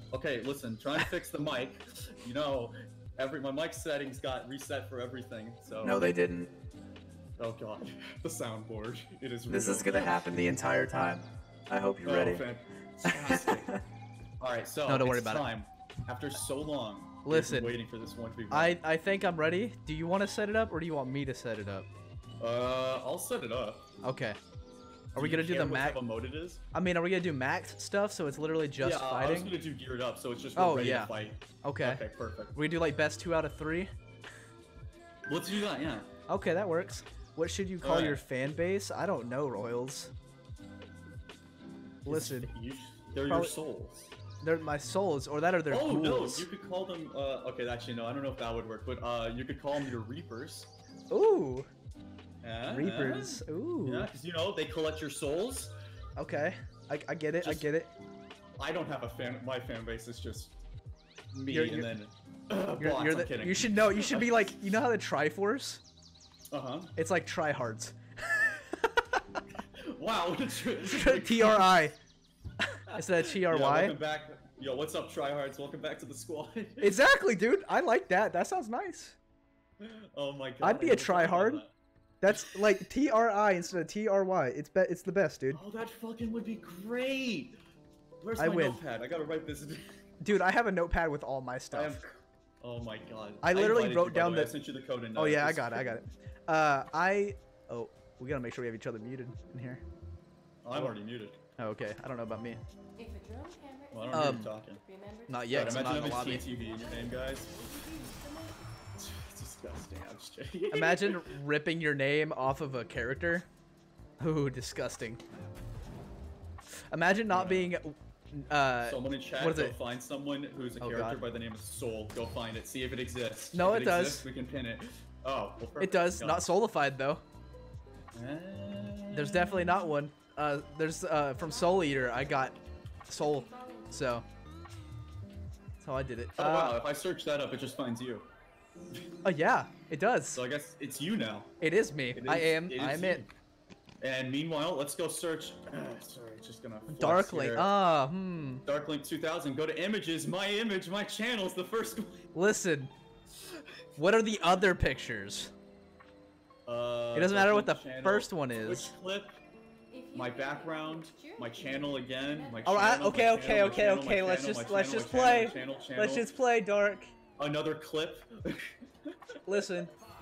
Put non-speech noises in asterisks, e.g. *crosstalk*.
Okay, listen, try to fix the mic. You know, every my mic settings got reset for everything. So No, they didn't. Oh god, *laughs* the soundboard. It is. This real. is gonna happen the entire time. I hope you're Oh, ready. fantastic. *laughs* All right, so No, don't worry it's about it. time. After so long, Listen, waiting for this one to be. I I think I'm ready. Do you want to set it up or do you want me to set it up? Uh, I'll set it up. Okay. Are we gonna do the max? mode it is? I mean, are we gonna do max stuff so it's literally just yeah, I was fighting? gonna do geared up, so it's just Oh, ready yeah. fight. Okay. Okay, perfect. We do like best two out of three. Let's do that. Yeah. Okay, that works. What should you call Alright. your fan base? I don't know, Royals. Listen, You, they're Probably- your souls. they're my souls, or that are their oh no, you could call them. Uh, okay, actually no, I don't know if that would work, but uh, you could call them your reapers. Ooh, Yeah, Reapers. Ooh. Yeah, because you know they collect your souls. Okay, I, I get it. I get it. I don't have a fan. My fan base is just me, You're- and you're- then uh, You're, I'm the, kidding. you should know. You should be like, you know how the Triforce? Uh huh. It's like tryhards. *laughs* Wow. what a tr- *laughs* T R I. *laughs* Instead of T R Yeah, welcome back. Yo, what's up, tryhards? Welcome back to the squad. Exactly, dude. I like that. That sounds nice. oh my god. I'd be a tryhard. That. That's like T R I instead of T R Y. It's be- It's the best, dude. Oh, that fucking would be great. Where's I my win. notepad? I gotta write this. Dude, I have a notepad with all my I stuff. am. Oh my god. I literally invited wrote you, down the way. I sent you the code in. Oh yeah, I got it. I got it. Uh, I. Oh, we gotta make sure we have each other muted in here. I'm already muted. Oh, okay. I don't know about me. If a drone camera Well, I don't know Um, who you're talking. Not yet. God, 'cause I'm not imagine in the lobby. having TTV in your name, guys. Disgusting. *laughs* Imagine ripping your name off of a character. Ooh, disgusting. Imagine not being. Uh, Someone in chat, what is go it? find someone who's a Oh, character God. by the name of Soul. Go find it. See if it exists. No, if it does. Exists, we can pin it. Oh, well, it does. Not Soulifyed though. it. There's definitely not one. Uh, there's uh from Soul Eater. I got Soul, so that's how I did it. Oh Uh, wow! If I search that up, it just finds you. Oh yeah, it does. So I guess it's you now. It is me. It I am. it I'm you. it. And meanwhile, let's go search. *clears throat* sorry, it's just gonna. Darklink. Ah, hmm. Darklink 2000. Go to images. My image. My channel's the first one. Listen. What are the other pictures? Uh, It doesn't matter what the channel, first one is. clip. My background. My channel again. My All right. channel, Okay. Okay. channel, Okay. channel, Okay. my Let's just let's just play. channel, channel, channel. Let's just play Dark. Another clip. Listen.